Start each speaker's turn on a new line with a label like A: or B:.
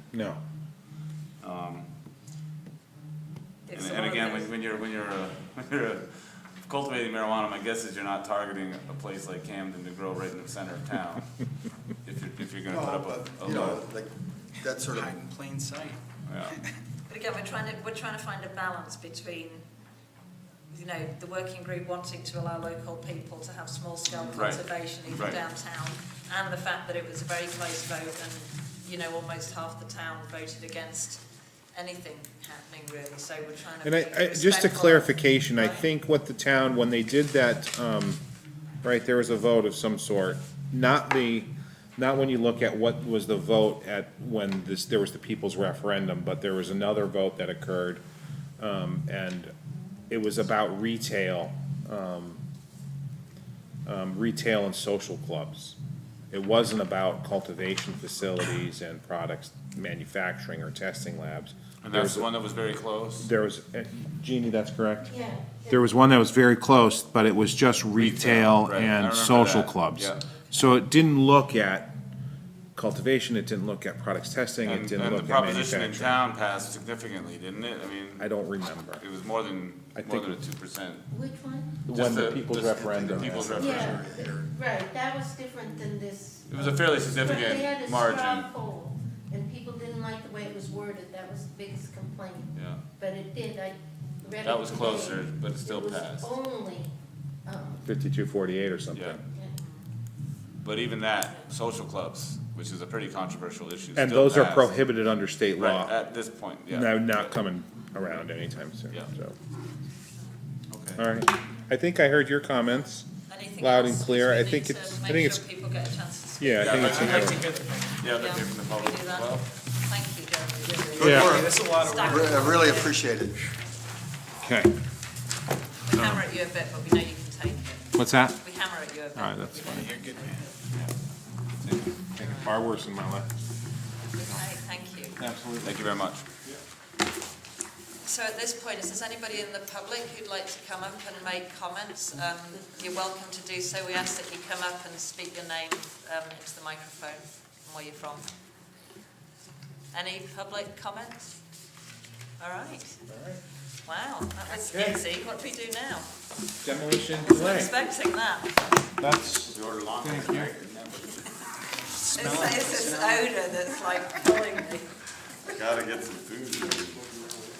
A: No.
B: If
C: And,
B: some
C: and
B: of
C: again,
B: them-
C: when, when you're, when you're, uh, when you're uh, cultivating marijuana, my guess is you're not targeting a place like Camden to grow right in the center of town. If you're, if you're gonna put
D: No,
C: up a, a
D: but, you know,
C: lot,
D: like, that sort of,
E: Hide in plain sight.
C: yeah.
B: But again, we're trying to, we're trying to find a balance between, you know, the working group wanting to allow local people to have small scale
C: Right.
B: conservation even
C: Right.
B: downtown, and the fact that it was a very close vote and, you know, almost half the town voted against anything happening really, so we're trying to.
A: And I,
B: be
A: I, just a
B: respectful of-
A: clarification, I
B: Right.
A: think what the town, when they did that, um, right, there was a vote of some sort. Not the, not when you look at what was the vote at, when this, there was the people's referendum, but there was another vote that occurred. Um, and it was about retail, um, um, retail and social clubs. It wasn't about cultivation facilities and products manufacturing or testing labs.
C: And
A: There
C: that's
A: was
C: the one that was very close.
A: there was, uh, Jeannie, that's correct?
F: Yeah.
A: There was one that was very close, but it was just retail
C: right, I
A: and
C: remember
A: social
C: that,
A: clubs.
C: yeah.
A: So it didn't look at cultivation, it didn't look at products testing, it
C: And,
A: didn't
C: and the
A: look at
C: proposition in
A: manufacturing.
C: town passed significantly, didn't it? I
A: I
C: mean,
A: don't remember.
C: it was more than,
A: I
C: more
A: think-
C: than a two percent.
F: Which one?
A: When the people's referendum. uh,
C: The people's referendum.
F: Yeah, right, that was different than this.
C: It was a fairly
F: But they had a
C: significant
F: straw
C: margin,
F: poll, and people didn't like the way it was worded, that was the biggest complaint.
C: yeah.
F: But it did, I read it.
C: That was
F: today.
C: closer, but it still passed.
F: It was only, um,
A: Fifty-two forty-eight or something.
C: Yeah.
F: yeah.
C: But even that, social clubs, which is a pretty controversial issue,
A: And
C: still
A: those are
C: passed.
A: prohibited under state
C: Right,
A: law.
C: at this point, yeah.
A: No, not coming around anytime soon,
C: Yeah.
A: so,
C: Okay.
A: all right. I think I heard your comments.
B: Anything
A: Loud and
B: else?
A: clear.
B: We
A: I
B: need
A: think
B: to
A: it's- I
B: make
A: think
B: sure
A: it's-
B: people get a chance to speak.
A: Yeah, I think
C: I'd
A: it's.
C: like to
A: in there.
C: get- Yeah, they'd hear from the public
B: We do
C: as
B: that.
C: well.
B: Thank you, Jeremy, really.
A: Yeah.
E: Okay, That's a lot of work.
B: Stack
D: re- I
B: it.
D: really appreciate it.
A: Okay,
B: We hammer at you a bit, but we know you can take it.
A: what's that?
B: We hammer at you a bit.
A: All right, that's fine.
E: You're a good man.
A: Far worse in my life.
B: Okay, thank you.
C: Absolutely. Thank you very much.
B: So at this point, is there anybody in the public who'd like to come up and make comments? Um, you're welcome to do so. We ask that you come up and speak your name um, into the microphone and where you're from. Any public comments? All right. Wow, that was easy. What do we do now?
A: Demolition
B: Wasn't
A: delay,
B: expecting that.
A: that's.
C: We ordered long.
B: It's, it's this odour that's like killing me.
C: Gotta get some food. I